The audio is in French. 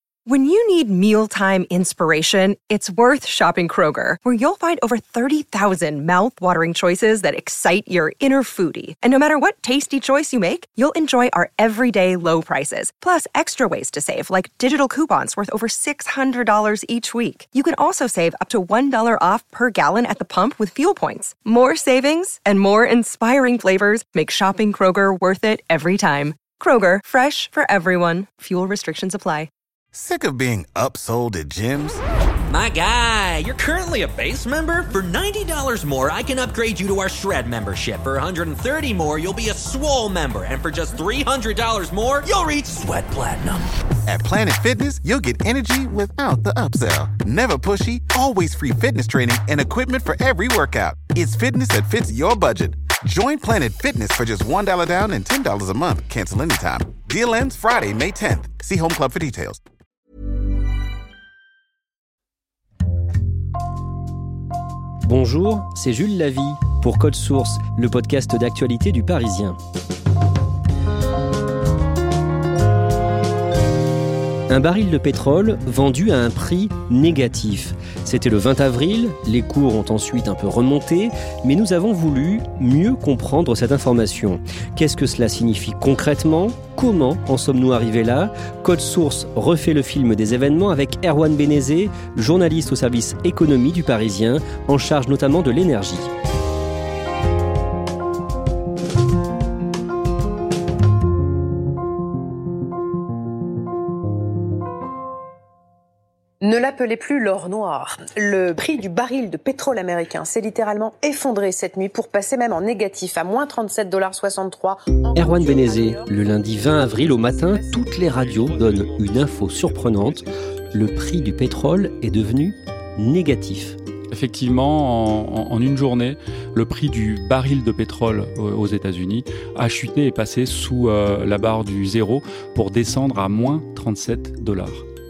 When you need mealtime inspiration, it's worth shopping Kroger, where you'll find over 30,000 mouthwatering choices that excite your inner foodie. And no matter what tasty choice you make, you'll enjoy our everyday low prices, plus extra ways to save, like digital coupons worth over $600 each week. You can also save up to $1 off per gallon at the pump with fuel points. More savings and more inspiring flavors make shopping Kroger worth it every time. Kroger, fresh for everyone. Fuel restrictions apply. Sick of being upsold at gyms? My guy, you're currently a base member. For $90 more, I can upgrade you to our Shred membership. For 130 more, you'll be a Swole member. And for just $300 more, you'll reach Sweat Platinum. At Planet Fitness, you'll get energy without the upsell. Never pushy, always free fitness training and equipment for every workout. It's fitness that fits your budget. Join Planet Fitness for just $1 down and $10 a month. Cancel anytime. Deal ends Friday, May 10th. See Home Club for details. Bonjour, c'est Jules Lavie pour Code Source, le podcast d'actualité du Parisien. Un baril de pétrole vendu à un prix négatif. C'était le 20 avril, les cours ont ensuite un peu remonté, mais nous avons voulu mieux comprendre cette information. Qu'est-ce que cela signifie concrètement? Comment en sommes-nous arrivés là? Code Source refait le film des événements avec Erwan Benezé, journaliste au service économie du Parisien, en charge notamment de l'énergie. L'appelez plus l'or noir. Le prix du baril de pétrole américain s'est littéralement effondré cette nuit pour passer même en négatif à moins 37,63 Erwan Benezé, le lundi 20 avril au matin, toutes les radios donnent une info surprenante. Le prix du pétrole est devenu négatif. Effectivement, en, une journée, le prix du baril de pétrole aux États-Unis a chuté et passé sous euh, la barre du zéro pour descendre à moins 37 dollars.